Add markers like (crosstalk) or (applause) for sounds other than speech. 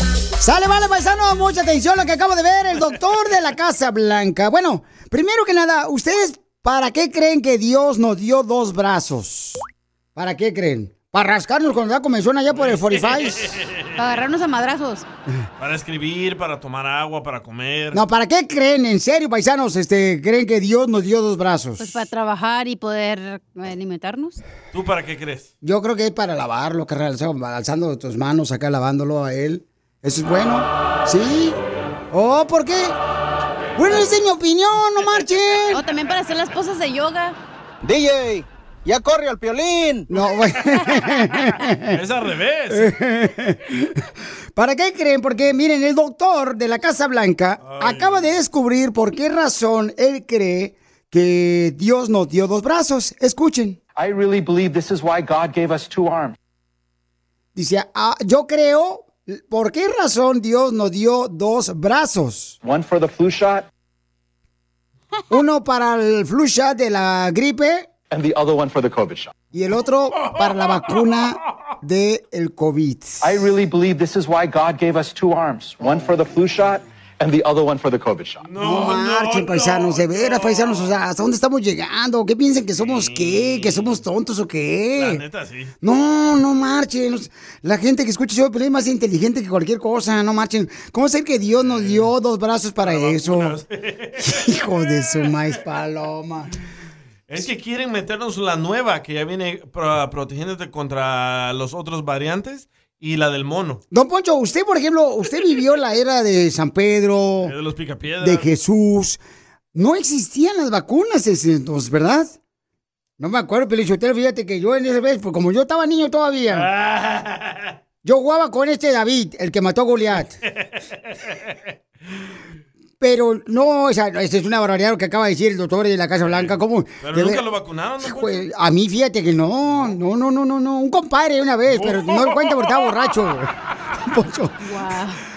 Sale, vale, paisano, mucha atención lo que acabo de ver, el doctor de la Casa Blanca. Bueno, primero que nada, ¿ustedes para qué creen que Dios nos dio dos brazos? ¿Para qué creen? ¿Para rascarnos cuando ya comenzó allá por el 45? (laughs) Para agarrarnos a madrazos. Para escribir, para tomar agua, para comer. No, ¿para qué creen? En serio, paisanos, este, ¿creen que Dios nos dio dos brazos? Pues para trabajar y poder eh, alimentarnos. ¿Tú para qué crees? Yo creo que es para lavarlo, carnal, o sea, alzando tus manos acá, lavándolo a él. Eso es bueno. ¿Sí? ¿Oh, por qué? Bueno, esa es mi opinión, no marchen. (laughs) O también para hacer las cosas de yoga. DJ, ya corre al piolín. No, (laughs) güey. Es al revés. (laughs) ¿Para qué creen? Porque miren, el doctor de la Casa Blanca acaba de descubrir por qué razón él cree que Dios nos dio dos brazos. Escuchen. I really believe this is why God gave us two arms. Dice, "Ah, yo creo, ¿por qué razón Dios nos dio dos brazos? One for the flu shot Uno para el flu shot de la gripe and the other one for the COVID shot. y el otro para la vacuna del el COVID. I really believe this is why God gave us two arms. One for the flu shot and the other one for the COVID shot. No, marchen, paisanos, de veras, paisanos, o sea, ¿hasta dónde estamos llegando? ¿Qué piensan que somos qué? ¿Que somos tontos o qué? La neta, sí. No, no marchen. los- La gente que escucha yo, pero es más inteligente que cualquier cosa, no marchen. ¿Cómo ser que Dios nos dio dos brazos para eso? (laughs) Eh. (laughs) Hijo de su maíz paloma. Es que quieren meternos la nueva que ya viene pro- protegiéndote contra los otros variantes y la del mono. Don Poncho, usted, por ejemplo, usted vivió la era de San Pedro, De los picapiedras. de Jesús. No existían las vacunas ese entonces, ¿verdad? No me acuerdo, Pelichotero, fíjate que yo en ese vez, pues como yo estaba niño todavía, (laughs) yo jugaba con este David, el que mató a Goliat. Pero no, o sea, esto es una barbaridad lo que acaba de decir el doctor de la Casa Blanca. ¿Cómo? Pero De nunca ver- lo vacunaron, ¿no? Pues, a mí, fíjate que no, no, no, no, no, no. Un compadre una vez, pero no cuenta porque estaba (laughs) borracho. (laughs) Poncho.